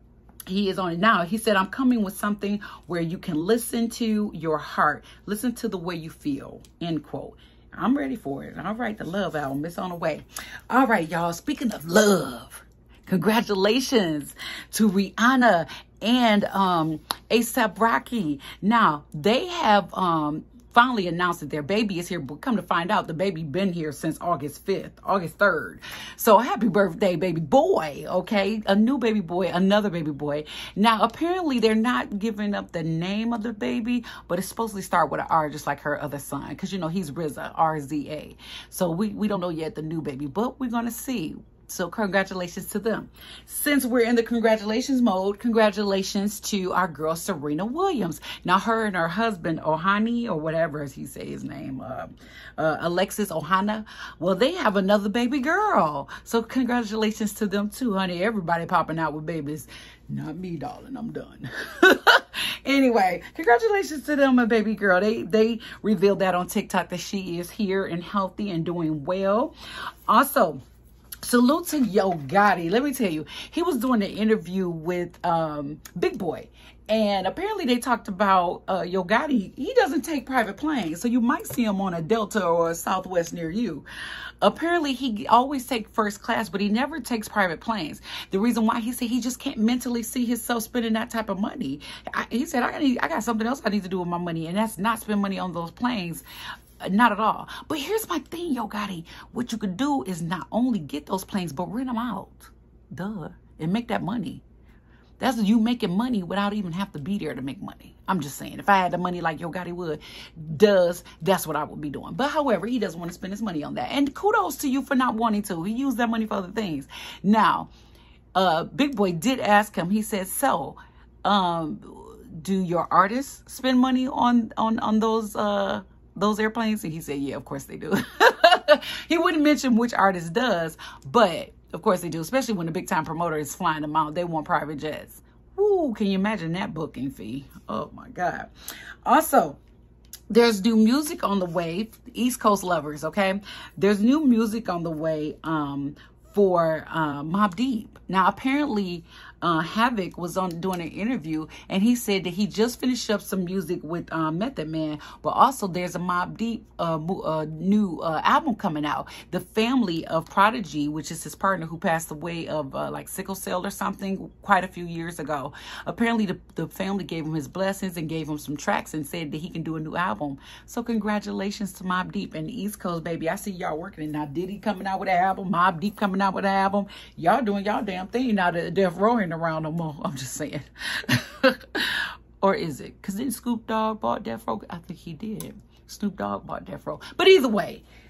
he is on it now. He said, I'm coming with something where you can listen to your heart, listen to the way you feel. End quote. I'm ready for it. All right, the Love album. It's on the way. All right, y'all. Speaking of love, congratulations to Rihanna and um ASAP Rocky. Now they have um finally announced that their baby is here, but come to find out the baby been here since August 5th, August 3rd. So happy birthday, baby boy. Okay. A new baby boy, another baby boy. Now apparently they're not giving up the name of the baby, but it's supposed to start with an R just like her other son. Because you know he's RZA, R Z A. So we, we don't know yet the new baby, but we're gonna see. So congratulations to them. Since we're in the congratulations mode, congratulations to our girl Serena Williams. Now her and her husband Ohani or whatever as he say his name, uh, uh, Alexis Ohana. Well, they have another baby girl. So congratulations to them too, honey. Everybody popping out with babies. Not me, darling. I'm done. anyway, congratulations to them, my baby girl. They they revealed that on TikTok that she is here and healthy and doing well. Also Salute to Yo Gotti. Let me tell you, he was doing an interview with um, Big Boy, and apparently they talked about uh, Yo Gotti. He doesn't take private planes, so you might see him on a Delta or a Southwest near you. Apparently, he always take first class, but he never takes private planes. The reason why he said he just can't mentally see himself spending that type of money. I, he said, "I need, I got something else I need to do with my money, and that's not spend money on those planes." Uh, Not at all. But here's my thing, Yo Gotti. What you could do is not only get those planes, but rent them out. Duh. And make that money. That's you making money without even have to be there to make money. I'm just saying, if I had the money like Yo Gotti would does, that's what I would be doing. But however, he doesn't want to spend his money on that. And kudos to you for not wanting to. He used that money for other things. Now, uh, Big Boy did ask him. He said, "So, um, do your artists spend money on on on those uh those airplanes?" And he said, "Yeah, of course they do." he wouldn't mention which artist does, but of course they do, especially when a big time promoter is flying them out. They want private jets. Woo, can you imagine that booking fee? Oh my God. Also, there's new music on the way, East Coast lovers, okay? There's new music on the way um, for uh, Mob Deep. Now, apparently, uh, Havoc was on doing an interview, and he said that he just finished up some music with uh, Method Man, but also there's a Mob Deep uh, mo- uh, new uh, album coming out. The family of Prodigy, which is his partner who passed away of uh, like sickle cell or something quite a few years ago. Apparently, the, the family gave him his blessings and gave him some tracks and said that he can do a new album. So, congratulations to Mob Deep and the East Coast, baby. I see y'all working. And now, Diddy coming out with an album, Mob Deep coming out with an album. Y'all doing y'all damn thing. Now, the Death Row ain't around no more. I'm just saying. or is it? Because then Snoop Dogg bought Death Row. I think he did. Snoop Dogg bought Death Row. But either way,